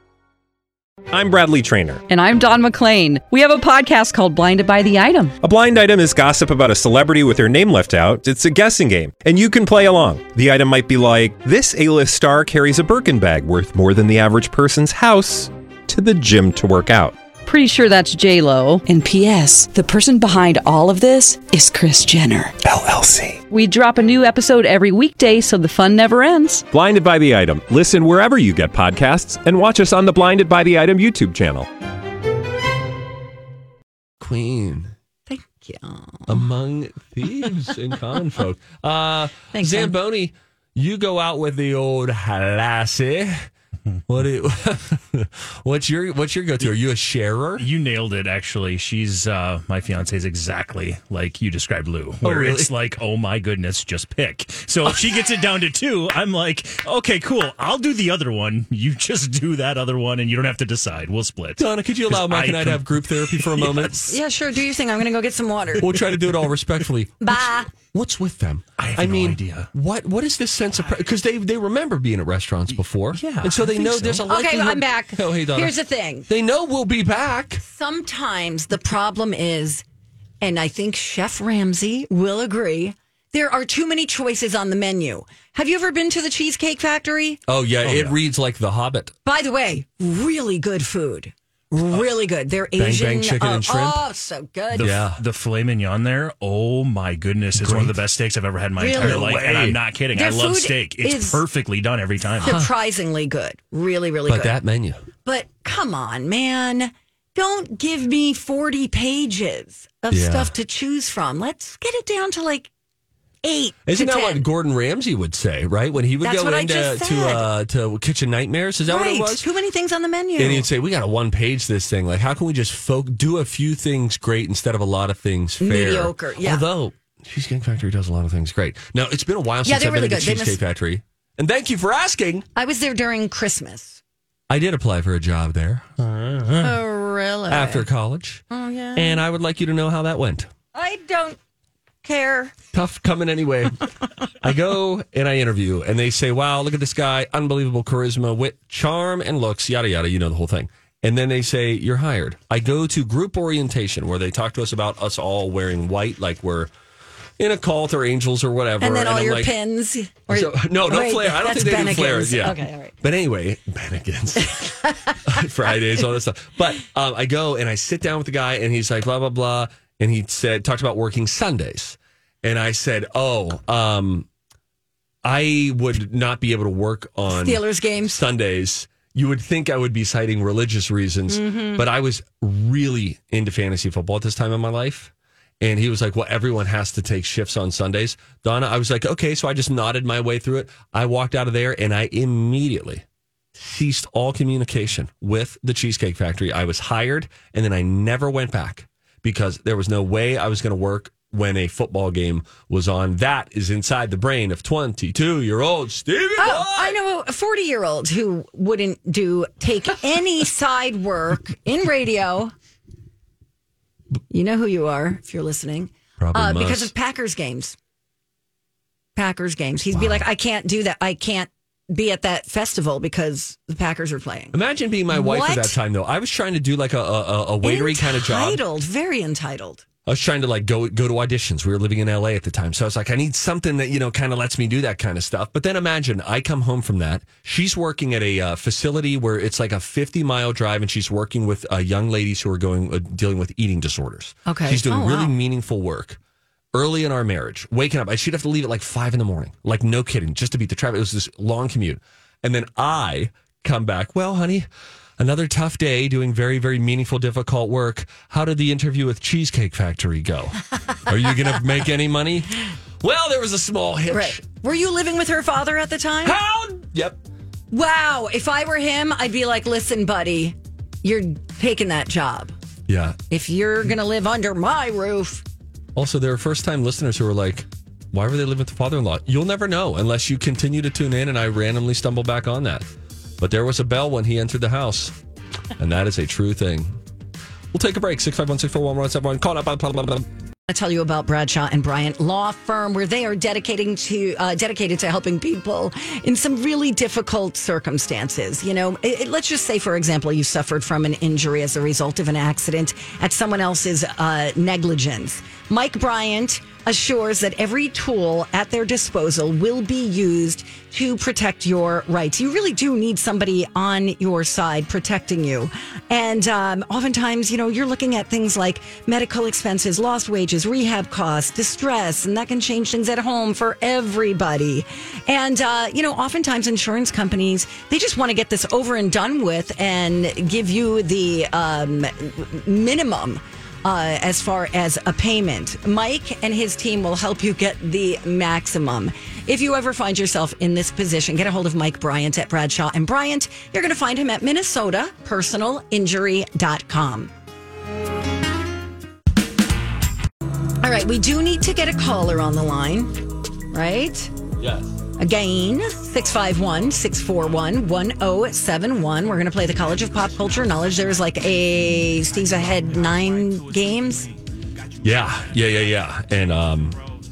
I'm Bradley Trainer. And I'm Don McClain. We have a podcast called Blinded by the Item. A blind item is gossip about a celebrity with their name left out. It's a guessing game, and you can play along. The item might be like this: A-list star carries a Birkin bag worth more than the average person's house to the gym to work out. Pretty sure that's J Lo. And P.S. The person behind all of this is Chris Jenner. LLC. We drop a new episode every weekday, so the fun never ends. Blinded by the item. Listen wherever you get podcasts, and watch us on the Blinded by the Item YouTube channel. queen Thank you. among thieves and common folk. Uh, Thanks, Sam. Zamboni, you go out with the old lassie. What do you, what's your what's your go to? Are you a sharer? You nailed it, actually. She's uh, my fiance's exactly like you described Lou, where really? it's like, oh my goodness, just pick. So if she gets it down to two, I'm like, okay, cool. I'll do the other one. You just do that other one, and you don't have to decide. We'll split. Donna, could you allow Mike I and I to com- have group therapy for a moment? Yeah, sure. Do your thing. I'm going to go get some water. We'll try to do it all respectfully. Bye. What's with them? I have no mean, idea. What what is this sense of because they they remember being at restaurants before, yeah, and so they I think know so. there's a Okay, likelihood- I'm back. Oh, hey, Donna. Here's the thing. They know we'll be back. Sometimes the problem is, and I think Chef Ramsay will agree, there are too many choices on the menu. Have you ever been to the Cheesecake Factory? Oh yeah, it reads like The Hobbit. By the way, really good food. Really good. They're bang, Asian. chicken and shrimp. Oh, so good. The, Yeah. the filet mignon there, oh my goodness, it's one of the best steaks I've ever had in my Really? entire No life. And way. I'm not kidding. Their I love food steak. It's is- perfectly done every time. Surprisingly good. Really, really But good. that menu. but come on, man. Don't give me 40 pages of Yeah. stuff to choose from. Let's get it down to like eight. Isn't to that 10. what Gordon Ramsay would say, right? When he would That's go what I into just to said. uh, to Kitchen Nightmares, is that what right. it was? Too many things on the menu. And he'd say, "We got a one page this thing. Like, how can we just folk do a few things great instead of a lot of things fair? Mediocre, yeah. Although Cheesecake Factory does a lot of things great. Now it's been a while Yeah, since they're I've really been to good. They must- Cheesecake Factory, and thank you for asking. I was there during Christmas. I did apply for a job there Oh, really? after college, Oh, yeah. and I would like you to know how that went. I don't care. tough coming anyway. I go and I interview, and they say, "Wow, look at this guy! Unbelievable charisma, wit, charm, and looks. Yada yada. You know the whole thing." And then they say, "You're hired." I go to group orientation where they talk to us about us all wearing white, like we're in a cult or angels or whatever. And then all I'm your like- pins. Or, So- no, no Wait, flare. I don't that's think they do Bennigan's. flares. Yeah. Okay, all right. But anyway, mannequins, Fridays, all this stuff. But um, I go and I sit down with the guy, and he's like, blah blah blah, and he said talked about working Sundays, and I said, oh, um, I would not be able to work on Steelers games. Sundays. You would think I would be citing religious reasons, Mm-hmm. but I was really into fantasy football at this time in my life. And he was like, Well, everyone has to take shifts on Sundays. Donna, I was like, Okay. So I just nodded my way through it. I walked out of there and I immediately ceased all communication with the Cheesecake Factory. I was hired and then I never went back because there was no way I was going to work when a football game was on. That is inside the brain of 22 year old Stevie. Oh, Boy. I know a 40 year old who wouldn't do take any side work in radio. You know who you are if you're listening. Probably uh, because must. of Packers games. Packers games. He'd be like, I can't do that. I can't be at that festival because the Packers are playing. Imagine being my wife at What? that time, though. I was trying to do like a a, a- a waitery kind of job. Entitled, very entitled. I was trying to like go go to auditions. We were living in L.A. at the time, so I was like, I need something that you know kind of lets me do that kind of stuff. But then imagine I come home from that. She's working at a uh, facility where it's like a fifty mile drive, and she's working with uh, young ladies who are going uh, dealing with eating disorders. Okay. she's doing Oh, really wow. meaningful work. Early in our marriage, waking up, I she'd have to leave at like five in the morning. Like no kidding, just to beat the traffic. It was this long commute, and then I come back. Well, honey. Another tough day doing very, very meaningful, difficult work. How did the interview with Cheesecake Factory go? Are you going to make any money? Well, there was a small hitch. Right. Were you living with her father at the time? How? Yep. Wow. If I were him, I'd be like, listen, buddy, you're taking that job. Yeah. If you're going to live under my roof, Also, there are first time listeners who are like, why were they living with the father in law? You'll never know unless you continue to tune in and I randomly stumble back on that. But there was a bell when he entered the house, and that is a true thing. We'll take a break. 651 641 Call up. Blah, blah, blah, blah. I tell you about Bradshaw and Bryant Law Firm, where they are dedicating to uh, dedicated to helping people in some really difficult circumstances. You know, it, it- let's just say, for example, you suffered from an injury as a result of an accident at someone else's uh, negligence. Mike Bryant assures that every tool at their disposal will be used to protect your rights. You really do need somebody on your side protecting you. And um, oftentimes, you know, you're looking at things like medical expenses, lost wages, rehab costs, distress, and that can change things at home for everybody. And, uh, you know, oftentimes insurance companies, they just want to get this over and done with and give you the um, minimum uh, as far as a payment. Mike and his team will help you get the maximum. If you ever find yourself in this position, get a hold of Mike Bryant at Bradshaw and Bryant. You're going to find him at minnesotapersonalinjury.com. All right, we do need to get a caller on the line, right? Yes. Again, 651 641 1071. We're going to play the College of Pop Culture Knowledge. There's like a Steve's ahead nine games. Yeah, yeah, yeah, yeah. And um,